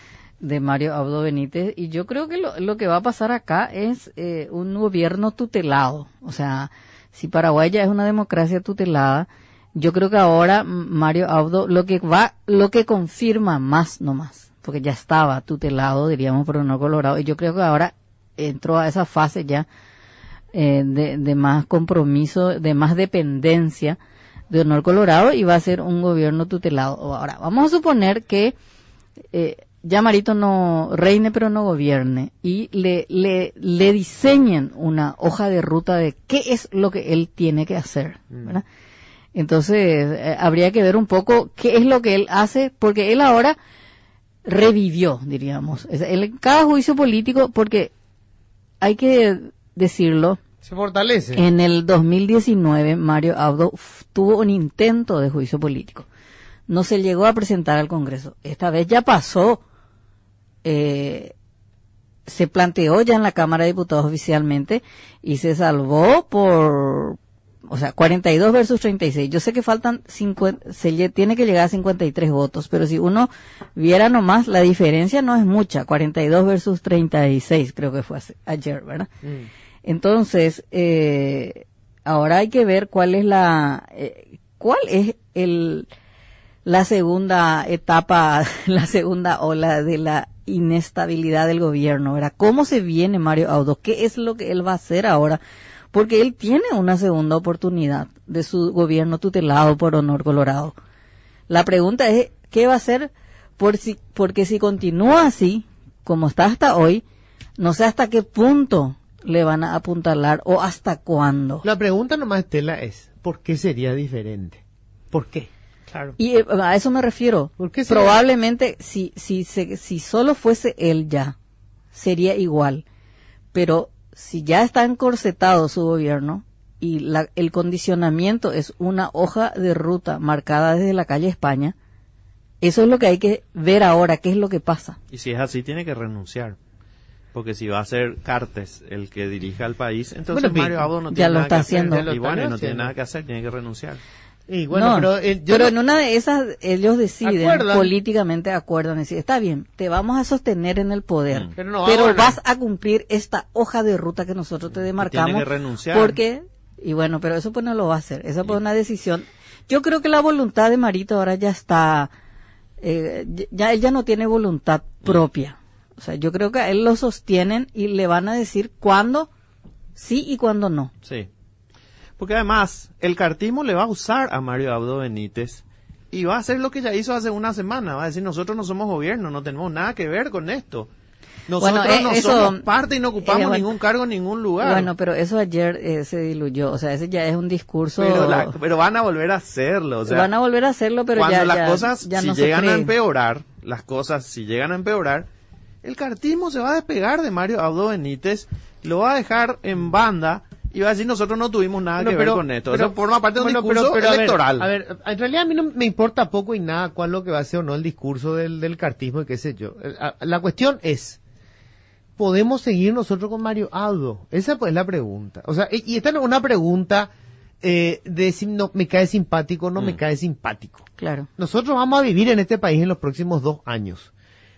de Mario Abdo Benítez. Y yo creo que lo, que va a pasar acá es eh, un gobierno tutelado. O sea, si Paraguay ya es una democracia tutelada, yo creo que ahora Mario Abdo lo que va, lo que confirma más no más, porque ya estaba tutelado, diríamos, por honor colorado, y yo creo que ahora entró a esa fase ya eh, de, de más compromiso, de más dependencia de honor colorado y va a ser un gobierno tutelado. Ahora, vamos a suponer que eh, ya Marito no reine pero no gobierne y le, le, le diseñen una hoja de ruta de qué es lo que él tiene que hacer, ¿verdad? Entonces, eh, habría que ver un poco qué es lo que él hace, porque él ahora revivió, diríamos. En cada juicio político, porque hay que decirlo, Se fortalece. en el 2019 Mario Abdo tuvo un intento de juicio político. No se llegó a presentar al Congreso. Esta vez ya pasó. eh, se planteó ya en la Cámara de Diputados oficialmente y se salvó por, o sea, 42 versus 36. Yo sé que faltan 50, se tiene que llegar a 53 votos, pero si uno viera nomás, la diferencia no es mucha. 42 versus 36 creo que fue hace- ayer, ¿verdad? Mm. Entonces, eh, ahora hay que ver cuál es la, eh, cuál es el, la segunda etapa, la segunda ola de la inestabilidad del gobierno, ¿verdad? ¿Cómo se viene Mario Audo? ¿Qué es lo que él va a hacer ahora? Porque él tiene una segunda oportunidad de su gobierno tutelado por Honor Colorado. La pregunta es, ¿qué va a hacer? Por si, porque si continúa así, como está hasta hoy, no sé hasta qué punto le van a apuntalar o hasta cuándo. La pregunta nomás, Estela, es, ¿por qué sería diferente? ¿Por qué? Claro. Y eh, a eso me refiero. ¿Por qué? Probablemente si, si solo fuese él ya, sería igual. Pero si ya está encorsetado su gobierno y la- el condicionamiento es una hoja de ruta marcada desde la calle España, eso es lo que hay que ver ahora, qué es lo que pasa. Y si es así, tiene que renunciar. Porque si va a ser Cartes el que dirija al país, entonces Bueno, Mario Abdo no ya tiene lo nada está que hacer. haciendo. Ya lo Y bueno, están no tiene haciendo. nada que hacer, tiene que renunciar. Y bueno, No, pero, eh, yo pero no- en una de esas ellos deciden, Acuerdan. políticamente acuerdan, decir, está bien, te vamos a sostener en el poder, Mm. Pero no pero vas a cumplir esta hoja de ruta que nosotros te demarcamos. que renunciar. Porque, y bueno, pero eso pues no lo va a hacer, esa pues una decisión. Yo creo que la voluntad de Marito ahora ya está, eh, ya él ya no tiene voluntad propia. O sea, yo creo que a él lo sostienen y le van a decir cuándo sí y cuándo no. Sí. Porque además, el cartismo le va a usar a Mario Abdo Benítez y va a hacer lo que ya hizo hace una semana. Va a decir, nosotros no somos gobierno, no tenemos nada que ver con esto. Nosotros Bueno, eh, no eso- somos parte y no ocupamos eh, bueno. ningún cargo en ningún lugar. Bueno, pero eso ayer eh, se diluyó. O sea, ese ya es un discurso. pero, la- pero van a volver a hacerlo. O sea, van a volver a hacerlo, pero cuando ya, las ya- cosas, ya si no llegan a empeorar, las cosas, si llegan a empeorar, el cartismo se va a despegar de Mario Abdo Benítez, lo va a dejar en banda y va a decir, nosotros no tuvimos nada Bueno, que pero- ver con esto. pero- Eso forma parte de un bueno, pero- discurso pero a ver, electoral. A ver, en realidad a mí no me importa poco y nada cuál es lo que va a ser o no el discurso del, del cartismo y qué sé yo. La cuestión es, ¿podemos seguir nosotros con Mario Aldo? Esa pues es la pregunta. O sea, y y esta no es una pregunta eh, de si no, me cae simpático o no me Mm. cae simpático. Claro. Nosotros vamos a vivir en este país en los próximos dos años.